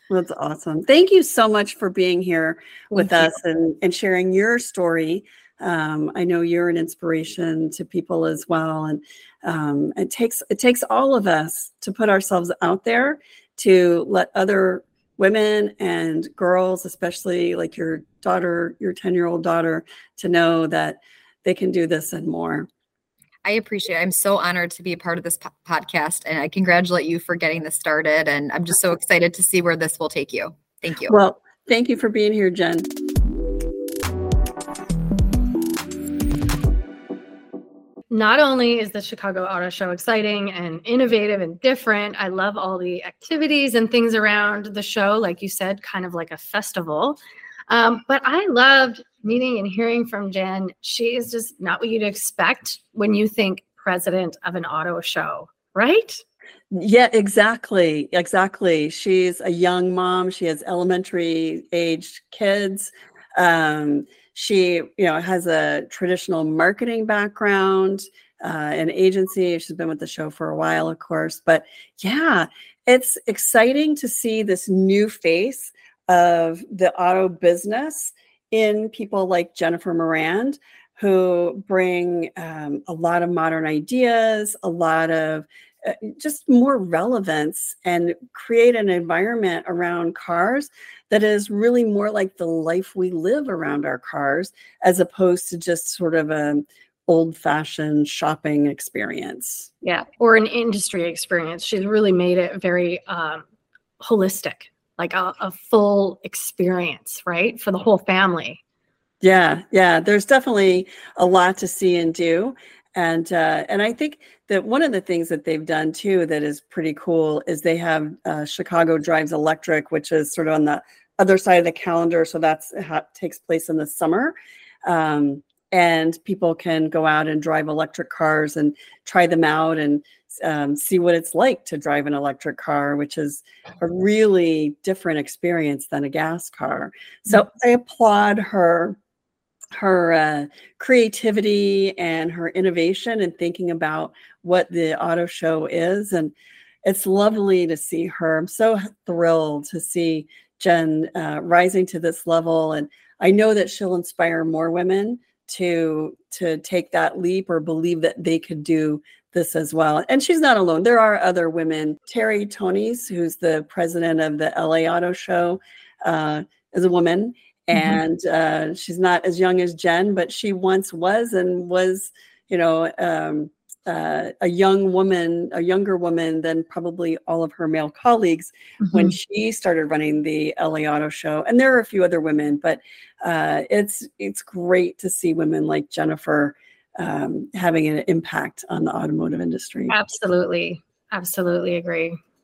That's awesome. Thank you so much for being here with Thank us and, and sharing your story. Um, I know you're an inspiration to people as well, and um, it takes it takes all of us to put ourselves out there to let other women and girls, especially like your daughter, your 10 year old daughter, to know that they can do this and more. I appreciate it. I'm so honored to be a part of this po- podcast and I congratulate you for getting this started. And I'm just so excited to see where this will take you. Thank you. Well, thank you for being here, Jen. Not only is the Chicago Auto Show exciting and innovative and different, I love all the activities and things around the show, like you said, kind of like a festival. Um, but I loved meeting and hearing from Jen. She is just not what you'd expect when you think president of an auto show, right? Yeah, exactly. Exactly. She's a young mom. She has elementary aged kids. Um, she, you know, has a traditional marketing background, uh, an agency. She's been with the show for a while, of course. But yeah, it's exciting to see this new face of the auto business in people like Jennifer Morand, who bring um, a lot of modern ideas, a lot of just more relevance, and create an environment around cars that is really more like the life we live around our cars, as opposed to just sort of a old fashioned shopping experience. Yeah, or an industry experience. She's really made it very um, holistic like a, a full experience, right? For the whole family. Yeah, yeah. There's definitely a lot to see and do. And uh, and I think that one of the things that they've done too that is pretty cool is they have uh, Chicago Drives Electric, which is sort of on the other side of the calendar. So that's how it takes place in the summer. Um, and people can go out and drive electric cars and try them out and um, see what it's like to drive an electric car, which is a really different experience than a gas car. So mm-hmm. I applaud her her uh, creativity and her innovation and in thinking about what the auto show is and it's lovely to see her i'm so thrilled to see jen uh, rising to this level and i know that she'll inspire more women to to take that leap or believe that they could do this as well. And she's not alone. There are other women. Terri Toennies, who's the president of the LA Auto Show, uh, is a woman. Mm-hmm. And uh, she's not as young as Jen, but she once was and was, you know, um, uh, a young woman, a younger woman than probably all of her male colleagues mm-hmm. when she started running the LA Auto Show. And there are a few other women, but uh, it's it's great to see women like Jennifer um, having an impact on the automotive industry. Absolutely, absolutely agree.